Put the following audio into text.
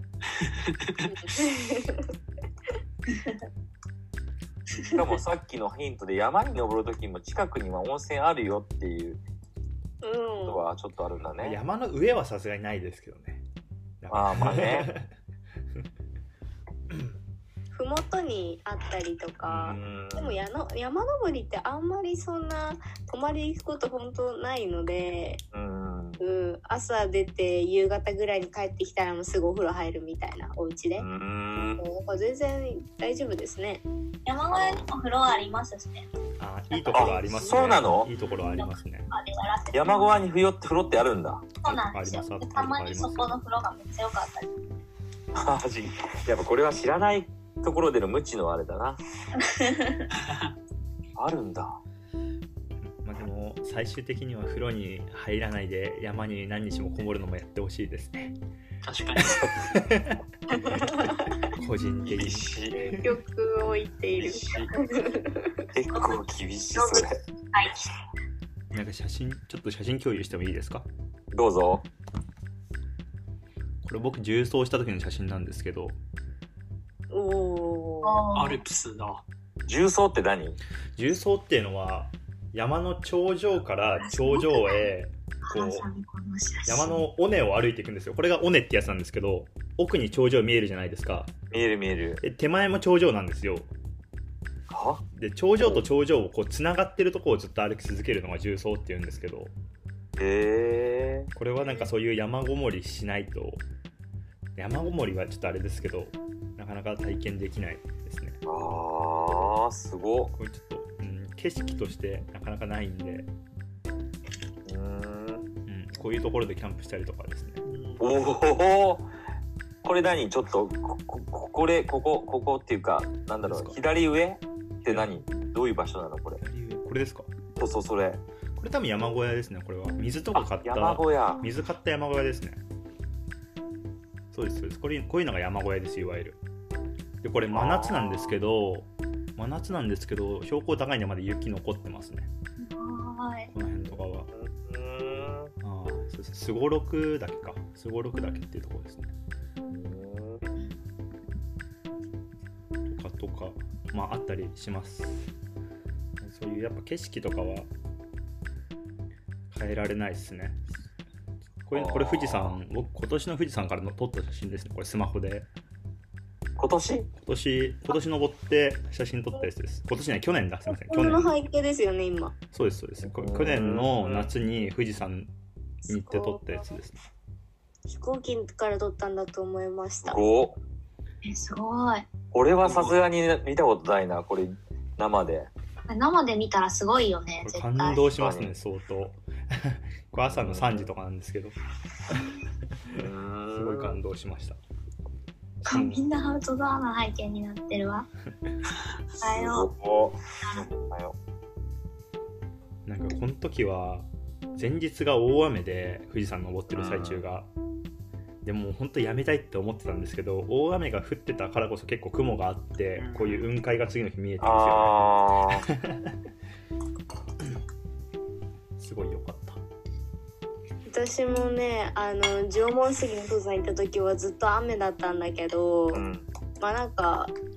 しかもさっきのヒントで、山に登るときも近くには温泉あるよっていうことはちょっとあるんだね。山の上はさすがにないですけどねああ、まあね。ふもとにあったりとか。うん でもやの山登りってあんまりそんな泊まり行くこと本当ないので、うん。うん、朝出て夕方ぐらいに帰ってきたらもうすぐお風呂入るみたいなお家で、うん。うん、全然大丈夫ですね山小屋にも風呂ありますしね。 あーいいところありますねあそうなのいいところありますねまあでやらせて山小屋に風呂って風呂ってあるんだ。そうなんですあよりますあり。ますたまにそこの風呂がめっちゃ良かったり。マジ。やっぱこれは知らないところでの無知のあれだ な。あるんだ。まあでも最終的には風呂に入らないで山に何日もこもるのもやってほしいですね確かに個人的厳 にしい。よく置いてい厳るしい。結構厳しいそれ。なんか写真ちょっと写真共有してもいいですかどうぞ。これ僕重装した時の写真なんですけどお おあアルプスだ重曹って何？重曹っていうのは山の頂上から頂上へこう山の尾根を歩いていくんですよこれが尾根ってやつなんですけど奥に頂上見えるじゃないですか見える見える。で手前も頂上なんですよは？で頂上と頂上をこうつながってるとこをずっと歩き続けるのが重曹っていうんですけどへえ。これはなんかそういう山ごもりしないと山ごもりはちょっとあれですけどなかなか体験できないですねああすごっ。これちょっと、うん、景色としてなかなかないんで、うーん。うん、こういうところでキャンプしたりとかですねおお。これ何？ちょっとここここれここここっていうかなんだろですうか左上って何？どういう場所なのこれ？左上これですかそうそうそれ。これ多分山小屋ですねこれは水とか買あっ山た小屋。水買った山小屋ですねそうですそうですこれこういうのが山小屋ですいわゆるでこれ真夏なんですけど真夏なんですけど標高高いんでまだ雪残ってますねはい。この辺とかはうーん。ああそうですすごろくだけかすごろくだけっていうところですねとかとかまああったりしますそういうやっぱ景色とかは変えられないですねこれこれ富士山僕今年の富士山からの撮った写真ですねこれスマホで今年？今年今年登って写真撮ったやつです今年ね去年だすいません去この年背景ですよね今そうですそうですこ去年の夏に富士山に行って撮ったやつですね飛行機から撮ったんだと思いましたごっ。え、すごい。これはさすがに見たことないなこれ生で。生で見たらすごいよねこ、れ絶感対。動しますね相 当これ朝の3時とかなんですけどすすごい感感動しました。あみんなアウトドアな背景になってる わ。おはよう。おおはよなんかこの時は前日が大雨で富士山登ってる最中が、でも本当やめたいって思ってたんですけど大雨が降ってたからこそ結構雲があってうんこういう雲海が次の日見えたんですよ、ああすごい良かった私もねあの縄文杉の登山行った時はずっと雨だったんだけど、うんまあなんか